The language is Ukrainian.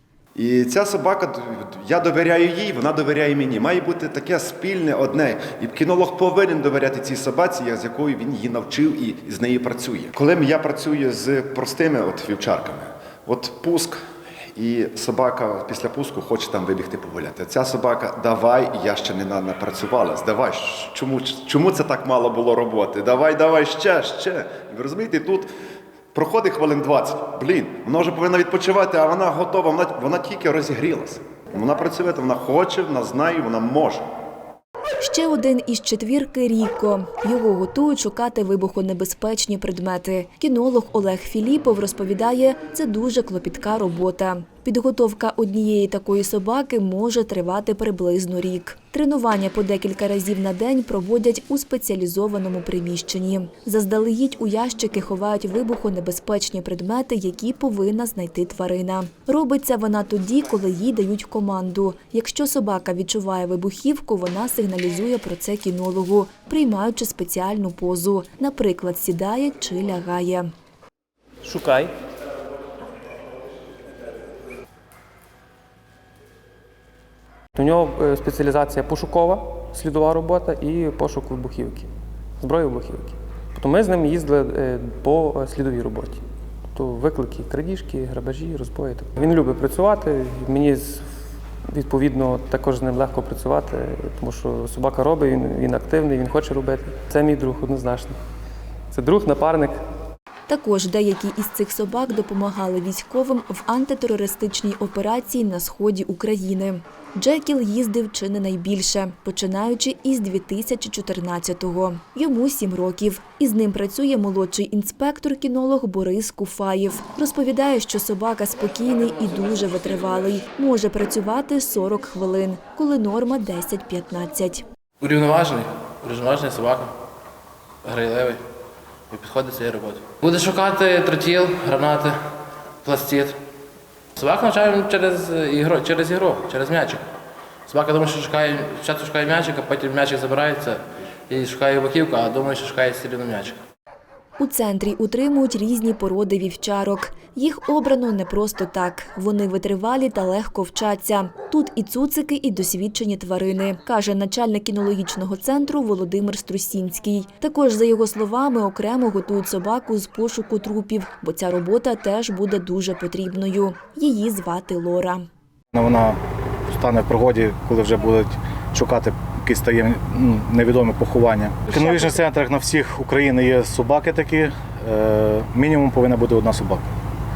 І ця собака, я довіряю їй, вона довіряє мені. Має бути таке спільне одне. І кінолог повинен довіряти цій собаці, з якою він її навчив і з нею працює. Коли я працюю з простими от вівчарками, от пуск. І собака після пуску хоче там вибігти погуляти. Ця собака, давай, я ще не на- напрацювалась. Давай, чому, чому це так мало було роботи? Давай, давай, ще, ще. Ви розумієте, тут Проходить хвилин 20. Блін, вона вже повинна відпочивати, а вона готова, вона, вона тільки розігрілася. Вона працює, вона хоче, вона знає, вона може. Ще один із четвірки Ріко. Його готують шукати вибухонебезпечні предмети. Кінолог Олег Філіпов розповідає, це дуже клопітка робота. Підготовка однієї такої собаки може тривати приблизно рік. Тренування по декілька разів на день проводять у спеціалізованому приміщенні. Заздалегідь у ящики ховають вибухонебезпечні предмети, які повинна знайти тварина. Робиться вона тоді, коли їй дають команду. Якщо собака відчуває вибухівку, вона сигналізує про це кінологу, приймаючи спеціальну позу, наприклад, сідає чи лягає. Шукай. У нього е, спеціалізація пошукова, слідова робота і пошук вибухівки, зброї вибухівки. Тобто ми з ним їздили е, по е, слідовій роботі. Тобто виклики крадіжки, грабежі, розбої. Він любить працювати. Мені відповідно також з ним легко працювати, тому що собака робить, він, він активний, він хоче робити. Це мій друг однозначно. Це друг, напарник. Також деякі із цих собак допомагали військовим в антитерористичній операції на сході України. Джекіл їздив чи не найбільше, починаючи із 2014-го. Йому сім років. Із ним працює молодший інспектор-кінолог Борис Куфаєв. Розповідає, що собака спокійний і дуже витривалий. Може працювати 40 хвилин, коли норма 10-15. Урівноважений, урівноважений собака, грайливий і підходить до цієї роботи. Буде шукати тротіл, гранати, пластит. Собаку навчаємо через ігру, через ігру, через м'ячик. Собака думає, що шукає, спочатку шукає м'ячик, а потім м'ячик забирається і шукає боківку, а думає, що шукає стрільну м'ячик. У центрі утримують різні породи вівчарок. Їх обрано не просто так. Вони витривалі та легко вчаться. Тут і цуцики, і досвідчені тварини, каже начальник кінологічного центру Володимир Струсінський. Також, за його словами, окремо готують собаку з пошуку трупів, бо ця робота теж буде дуже потрібною. Її звати Лора. Вона стане в пригоді, коли вже будуть шукати якісь таємні ну, невідомі поховання. В кінологічних центрах на всіх України є собаки такі. е, Мінімум повинна бути одна собака.